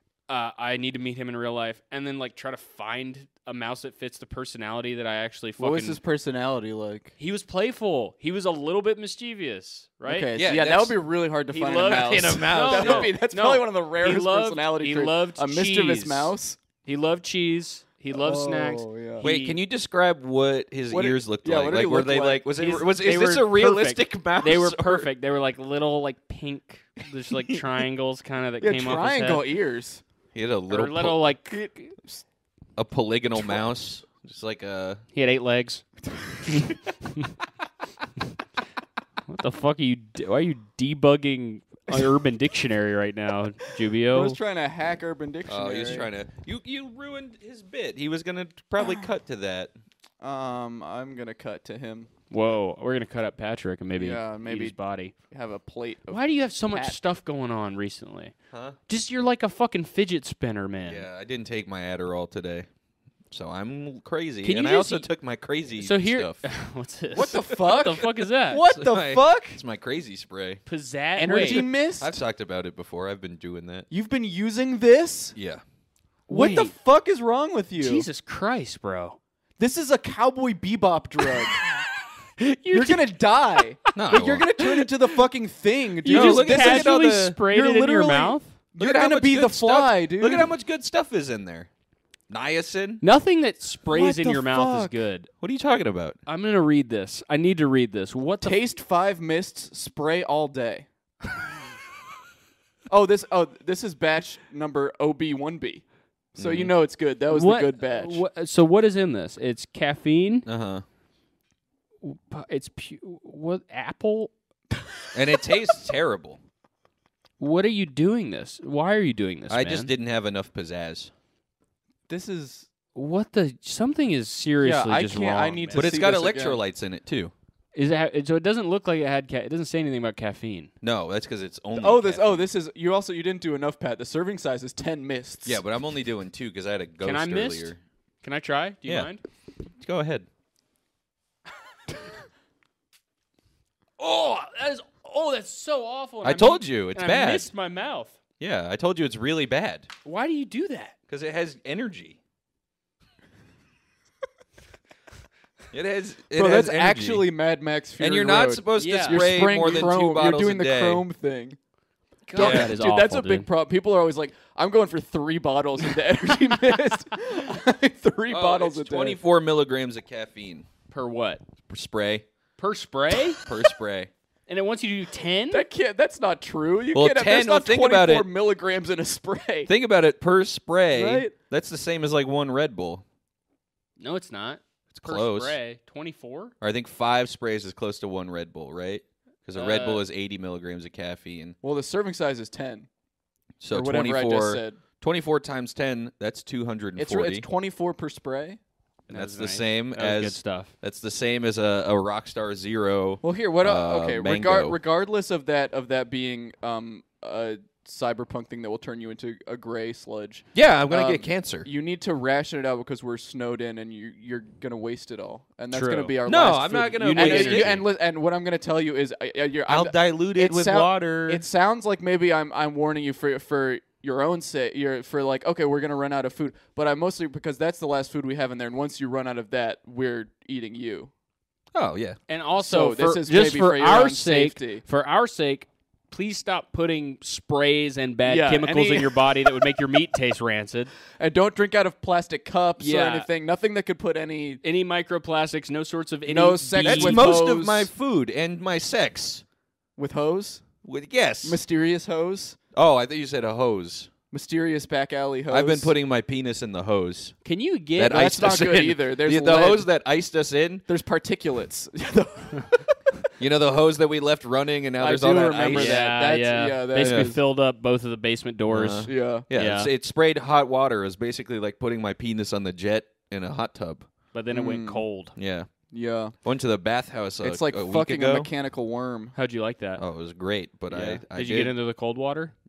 Uh, I need to meet him in real life, and then like try to find a mouse that fits the personality that I actually fucking. What was his personality like? He was playful. He was a little bit mischievous, right? Okay, so Yeah, yeah, that that's- would be really hard to He find loved- in a mouse. in a mouse. That No, would be, no, that's no. probably one of the rarest loved- personality he traits. loved a mischievous cheese. mouse. He loved cheese. He loved snacks. Oh, yeah. Wait, can you describe what his What did- ears looked yeah, like? what did Like he were look they like? like was it He's- was they is this were a realistic perfect. mouse? They were or- perfect. They were like little like pink, just like triangles kind of that Yeah, came triangle off his head. ears. He had a Or little little, po- like a polygonal mouse, just like a he had eight legs. What the fuck are you? d why are you debugging Urban Dictionary right now, I was Jubio? trying to hack Urban Oh, Dictionary. he was trying to. You you ruined his bit. He was gonna probably cut to that. to. Um, I'm gonna cut to him. Whoa, we're gonna cut up Patrick and maybe Yeah, eat maybe- his body. Have a plate of. Why do you have so much stuff going on recently? Huh? Just you're like a fucking fidget spinner, man. Yeah, I didn't take my Adderall today, so I'm crazy. Can and you I just also eat- took my crazy So here, stuff. what's this? What the What fuck? the fuck is that? What the my- fuck? It's my crazy spray. pizzazz? Energy Wait. mist. I've talked about it before. I've been doing that. You've been using this. Yeah. What the Wait. fuck is wrong with you? Jesus Christ, bro! This is a cowboy bebop drug. You're, You're just- gonna die. No, I You're won't. gonna turn into the fucking thing, dude. you No, just look at- casually look at all the- sprayed you're it in your literally- mouth. Look You're at how gonna much be the good stuff- fly, dude. Look at how much good stuff is in there. Niacin. Nothing that sprays What in the your mouth is fuck? good. What are you talking about? I'm gonna read this. I need to read this. What the? Taste five mists, spray all day. oh, this oh this is batch number OB one B. So you know it's good. That was what, the good batch. what- uh, so what is in this? It's caffeine. Uh Uh-huh. huh. pu- It's pu- what apple? And it tastes terrible. What are you doing this? Why are you doing this? I man? just didn't have enough pizzazz. This is What the? Something is seriously Yeah, I just can't- wrong. I need to But it's see got this again. electrolytes in it too. Is it, ha- so it doesn't look like it had. Ca- it doesn't say anything about caffeine. No, that's because it's only. Oh, this caffeine. oh this is you also you didn't do enough, Pat. The serving size is ten mists. Yeah, but I'm only doing two because I had a ghost Can I mist? earlier. Can I try? Do you Yeah. mind? Go ahead. Oh, that is. Oh, that's so awful. and I mi- told you, it's and bad. I missed my mouth. Yeah, I told you it's really bad Why do you do that? because it has energy. it has. It Bro, has that's energy. actually Mad Max Fury And you're not Road. supposed Yeah. to You're spray spraying more than chrome. two bottles You're doing a the day. chrome thing. God, Yeah. that is dude, awful. that's a big dude. problem. People are always like, "I'm going for three bottles of the energy mist, three Oh, bottles a it's day." 24 milligrams of caffeine Per what? per spray Per spray? per spray. and it wants you to do ten? That can't. That's not true. You Well, can't. have, that's 10 well, not think 24 about it. milligrams in a spray. Think about it per spray. Right? That's the same as like one Red Bull. No, it's not. It's Per close. spray, twenty-four. Or I think five sprays is close to one Red Bull, right? Because a Red Uh, Bull is 80 milligrams of caffeine. well, the serving size is 10. So or whatever 24, I just said. 24 times 10, that's It's 240. it's 24 per spray. and that's was the nice. same That was as good stuff. that's the same as a, a Rockstar Zero. Well, here, what? Uh, okay, mango. regardless of that, of that being um a cyberpunk thing that will turn you into a gray sludge, Yeah, I'm gonna um, get cancer. you need to ration it out because we're snowed in, and you you're gonna waste it all, and that's gonna True. be our No, last I'm food. not gonna You And, need it- waste energy. you- it. and, li- and what I'm gonna tell you is, I, I- you're, I'll I'm, dilute it, it with sound- water. It sounds like maybe I'm I'm warning you for for your own sake. You're for like okay, we're gonna run out of food, but I'm mostly because that's the last food we have in there, and once you run out of that, we're eating you. oh yeah. And also, So this for- is just maybe for, for your our own sake, safety. for our sake, please stop putting sprays and bad Yeah, chemicals any- in your body that would make your meat taste rancid. And don't drink out of plastic cups Yeah. or anything. Nothing that could put any. Any microplastics, no sorts of any. No sex That's with most of hose. my food and my sex. With hose? With yes. Mysterious hose? oh, I thought you said a hose. Mysterious back alley hose? I've been putting my penis in the hose. Can you That get that's iced not us good in. either. There's the, the lead. hose that iced us in. There's particulates. You know the hose that we left running, and now I there's do all that remember ice. that. That's- yeah. yeah, that Basically is- filled up both of the basement doors. Uh-huh. yeah. Yeah, Yeah. it's- It, sprayed hot water. It was basically like putting my penis on the jet in a hot tub. but then it went cold. Yeah, Yeah. went to the bathhouse. A, It's like a week fucking ago. a mechanical worm. How'd you like that? Oh, it was great, but Yeah. I, I did you get into the cold water?